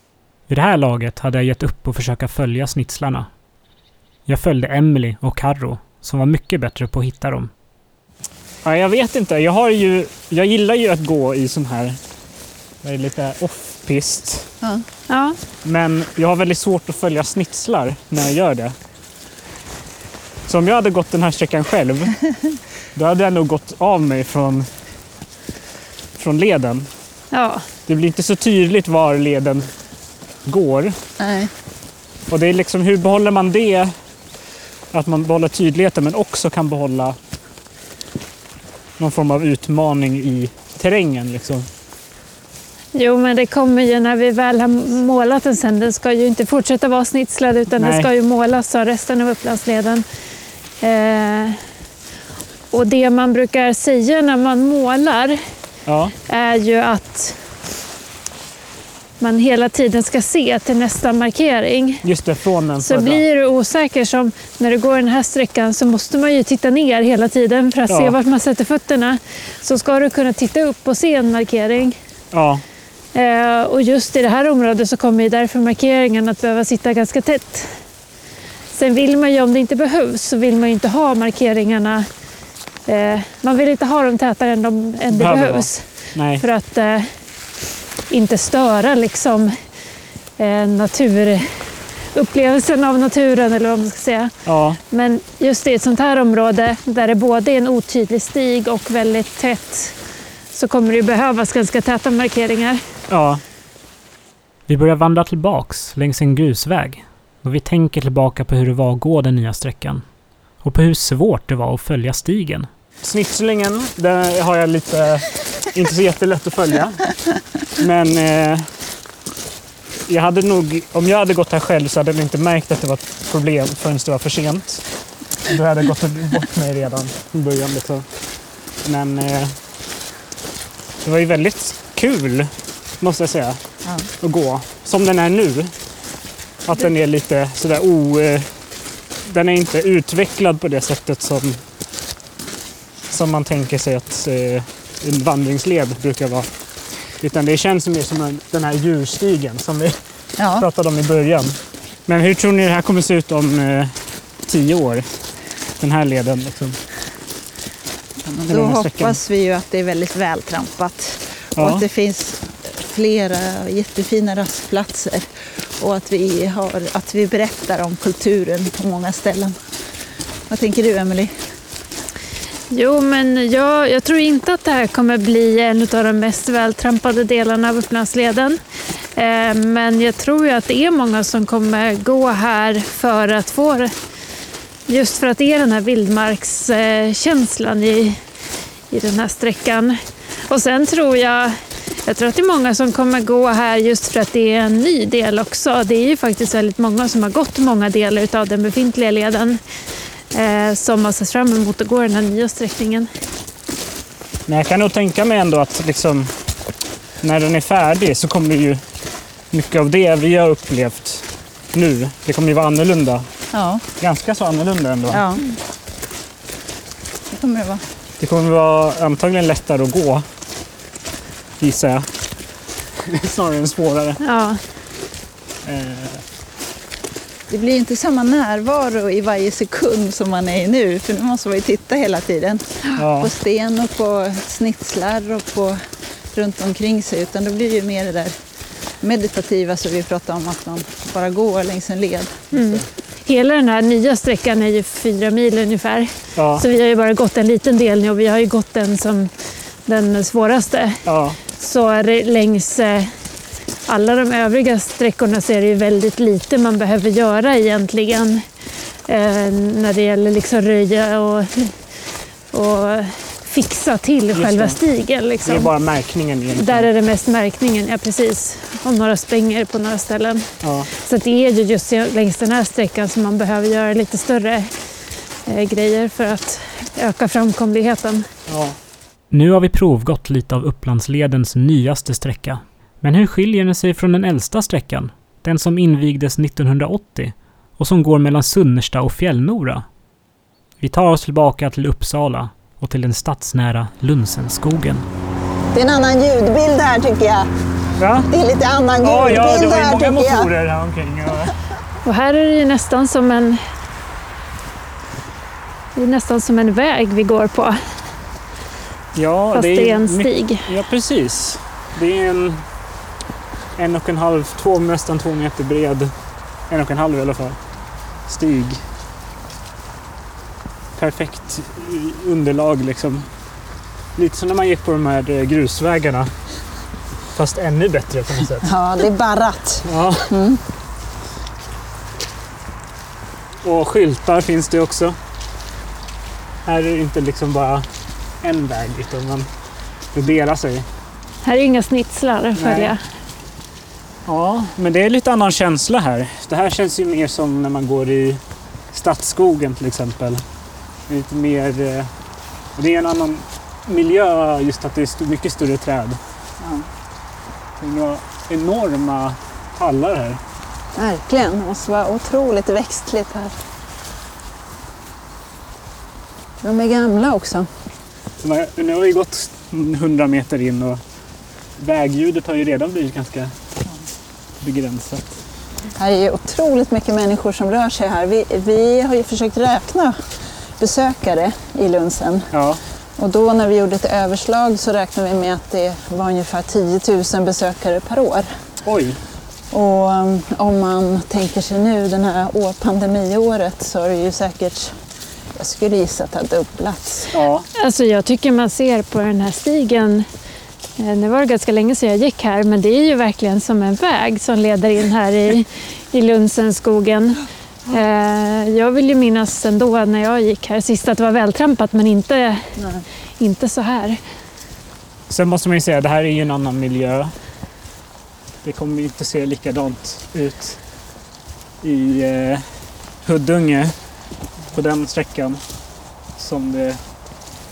Vid det här laget hade jag gett upp och försöka följa snitslarna. Jag följde Emily och Karro som var mycket bättre på att hitta dem. Ja, jag vet inte. Jag, har ju, jag gillar ju att gå i sån här är det, lite off-pist. Ja. Ja, Men jag har väldigt svårt att följa snitslar när jag gör det. Så om jag hade gått den här sträckan själv, då hade jag nog gått av mig från, från leden. ja. Det blir inte så tydligt var leden går. Nej. Och det är liksom, hur behåller man det? Att man behåller tydligheten men också kan behålla någon form av utmaning i terrängen. Liksom. Jo, men det kommer ju när vi väl har målat den sen. Den ska ju inte fortsätta vara snitslad utan den Nej. ska ju målas av resten av Upplandsleden. Eh, och det man brukar säga när man målar Ja, är ju att man hela tiden ska se till nästa markering. just det, från den Så förra. blir du osäker som när du går den här sträckan så måste man ju titta ner hela tiden för att Ja. se vart man sätter fötterna. Så ska du kunna titta upp och se en markering. Ja, Eh, och just i det här området så kommer ju därför markeringen att behöva sitta ganska tätt. Sen vill man ju, om det inte behövs, så vill man ju inte ha markeringarna. Eh, man vill inte ha dem tätare än, de, än det behövs. För att eh, inte störa liksom eh, natur, upplevelsen av naturen eller vad man ska säga. Ja, Men just i ett sånt här område där det både är en otydlig stig och väldigt tätt så kommer det behövas ganska täta markeringar. ja, Vi börjar vandra tillbaks längs en grusväg och vi tänker tillbaka på hur det var att gå den nya sträckan. Och på hur svårt det var att följa stigen. Snitslingen, den har jag lite, inte så jättelätt att följa. Men eh, jag hade nog, om jag hade gått här själv så hade jag inte märkt att det var ett problem förrän det var för sent. Då hade jag gått bort mig redan från början. Liksom. Men eh, det var ju väldigt kul, måste jag säga, Ja. att gå. Som den är nu. Att den är lite sådär o... Eh, den är inte utvecklad på det sättet som som man tänker sig att eh, en vandringsled brukar vara. Utan det känns mer som en, den här djurstigen som vi Ja. pratade om i början. Men hur tror ni det här kommer se ut om eh, tio år? Den här leden. Liksom. Då hoppas vi ju att det är väldigt vältrampat och Ja. att det finns flera jättefina rastplatser och att vi, har, att vi berättar om kulturen på många ställen. Vad tänker du, Emily? Jo, men jag, jag tror inte att det här kommer bli en av de mest vältrampade delarna av Upplandsleden. Eh, men jag tror ju att det är många som kommer gå här för att få det. Just för att det är den här vildmarkskänslan i, i den här sträckan. Och sen tror jag, jag tror att det är många som kommer gå här just för att det är en ny del också. Det är ju faktiskt väldigt många som har gått många delar av den befintliga leden eh, som har sett fram emot att gå den här nya sträckningen. Men jag kan nog tänka mig ändå att liksom, när den är färdig så kommer ju mycket av det vi har upplevt nu, det kommer ju vara annorlunda. Ja, Ganska så annorlunda ändå. ja. Det kommer det vara. Det kommer vara antagligen lättare att gå, gissar jag. Snarare än svårare. Ja, Eh, Det blir inte samma närvaro i varje sekund som man är i nu, för nu måste man ju titta hela tiden. ja, På sten och på snitslar och på runt omkring sig, utan då blir det ju mer det där meditativa som vi pratade om, att man bara går längs en led. mm. Hela den här nya sträckan är ju fyra mil ungefär. ja, Så vi har ju bara gått en liten del nu och vi har ju gått den som den svåraste. ja, Så är det längs eh, alla de övriga sträckorna så är det ju väldigt lite man behöver göra egentligen. Eh, när det gäller liksom röja och, och fixa till Just själva det. stigen. det är Liksom. bara märkningen egentligen. Där är det mest märkningen, ja precis. Och några spänger på några ställen. Ja, Så att det är ju just längs den här sträckan som man behöver göra lite större eh, grejer för att öka framkomligheten. ja. Nu har vi provgått lite av Upplandsledens nyaste sträcka. Men hur skiljer den sig från den äldsta sträckan? Den som invigdes 1980 och som går mellan Sunnersta och Fjällnora? Vi tar oss tillbaka till Uppsala och till den stadsnära Lunsenskogen. Det är en annan ljudbild här tycker jag. Ja, Det är lite annan ja, ljudbild ja det var ju här många tycker jag. motorer här omkring. Ja. Och här är det ju nästan som en det är nästan som en väg vi går på, Ja, fast det är en mycket- stig. Ja, precis. Det är en en och en halv, två, nästan två meter bred, en och en halv i alla fall, stig. Perfekt underlag liksom. Lite som när man gick på de här eh, grusvägarna. Fast ännu bättre på något sätt. Ja, det är barrat. Ja. Mm. Och skyltar finns det också. Här är det inte liksom bara en väg utan man delar sig. Här är inga snitslar att Nej. följa. Ja, men det är lite annan känsla här. Det här känns ju mer som när man går i Stadsskogen till exempel. Lite mer... eh, Det är en annan miljö just att det är mycket större träd. Ja. Det är några enorma tallar här. Verkligen, det måste vara otroligt växtligt här. De är gamla också. Nu har vi gått 100 meter in och vägljudet har ju redan blivit ganska begränsat. Här är otroligt mycket människor som rör sig här. Vi, vi har ju försökt räkna besökare i Lunsen. Ja, Och då när vi gjorde ett överslag så räknade vi med att det var ungefär 10 000 besökare per år. oj. Och um, om man tänker sig nu det här år, pandemiåret så har det ju säkert, jag skulle gissa att det har dubblats. Ja, Alltså jag tycker man ser på den här stigen, Eh, nu var det ganska länge sedan jag gick här, men det är ju verkligen som en väg som leder in här i, i Lunsenskogen. Eh, jag vill ju minnas ändå när jag gick här sist att det var vältrampat men inte, inte så här. Sen måste man ju säga, det här är ju en annan miljö. Det kommer ju inte se likadant ut i eh, Huddunge på den sträckan som det